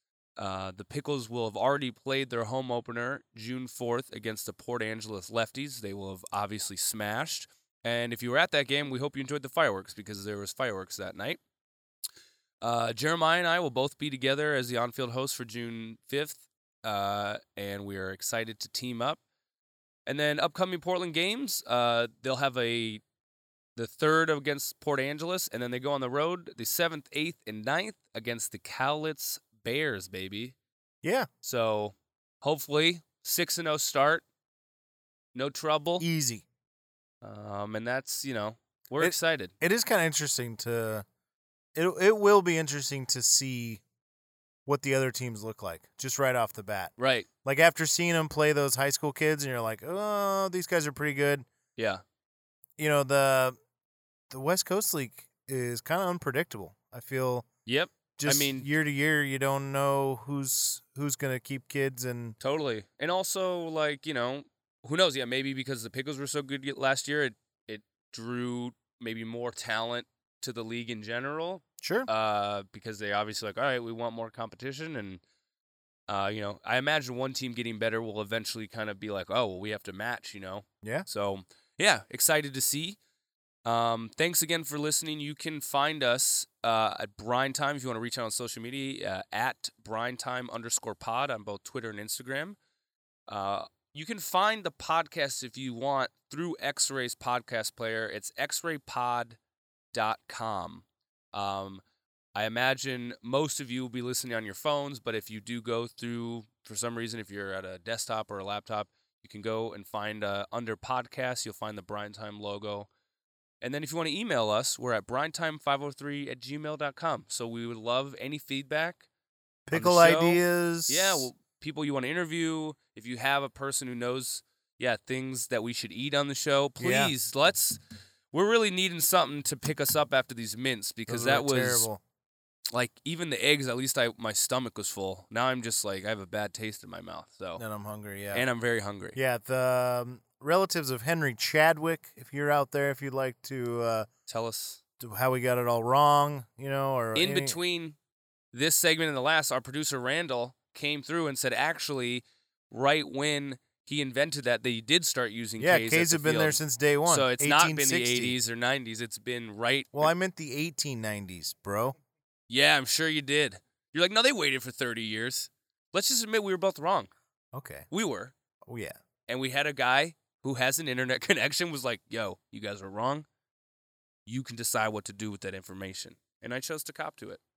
Uh, the Pickles will have already played their home opener June 4th against the Port Angeles Lefties. They will have obviously smashed. And if you were at that game, we hope you enjoyed the fireworks because there was fireworks that night. Uh, Jeremiah and I will both be together as the on-field host for June 5th, uh, and we are excited to team up. And then upcoming Portland games, uh, they'll have a the third against Port Angeles, and then they go on the road the seventh, eighth, and 9th against the Cowlitz Bears, baby. Yeah, So hopefully six and zero start, no trouble. easy. Um, and that's you know we're It- excited. It is kind of interesting to. It it will be interesting to see what the other teams look like just right off the bat. Right. Like after seeing them play those high school kids, and you're like, oh, these guys are pretty good. Yeah. You know the the West Coast League is kind of unpredictable. I feel Yep. just mean- year to year, you don't know who's who's gonna keep kids and Totally. And also like, you know, who knows? Yeah, maybe because the Pickles were so good y- last year, it it drew maybe more talent to the league in general. sure. Uh because they obviously like, all right, we want more competition and uh, you know, I imagine one team getting better will eventually kind of be like, oh, well, we have to match, you know. Yeah. So, yeah, excited to see. Um, thanks again for listening. You can find us uh, at Brine Time if you want to reach out on social media uh, at Brine Time underscore pod on both Twitter and Instagram. Uh, you can find the podcast if you want through X Ray's podcast player. It's xraypod.com. Um, I imagine most of you will be listening on your phones, but if you do go through, for some reason, if you're at a desktop or a laptop, you can go and find uh, under podcasts, you'll find the Brine Time logo. And then if you want to email us, we're at brinetime503 at gmail.com. So we would love any feedback. Pickle show. ideas. Yeah, well, people you want to interview. If you have a person who knows, yeah, things that we should eat on the show, Yeah. please let's. We're really needing something to pick us up after these mints because Those that were was terrible. like even the eggs. At least I my stomach was full. Now I'm just like I have a bad taste in my mouth. So And I'm hungry. Yeah. Oh. and I'm very hungry. yeah. The um, relatives of Henry Chadwick, if you're out there, if you'd like to, uh, Tell us to how we got it all wrong, you know, or in any- between this segment and the last, our producer Randall came through and said actually, right when he invented that, they did start using. Yeah, K's, K's, at the have been there field. since day one. So it's not been the 1860. 80s or 90s. It's been right. Well, I meant the 1890s, bro. yeah, I'm sure you did. You're like, no, they waited for 30 years. Let's just admit we were both wrong. Okay. We were. Oh yeah. And we had a guy who has an internet connection was like, yo, you guys are wrong. You can decide what to do with that information. And I chose to cop to it.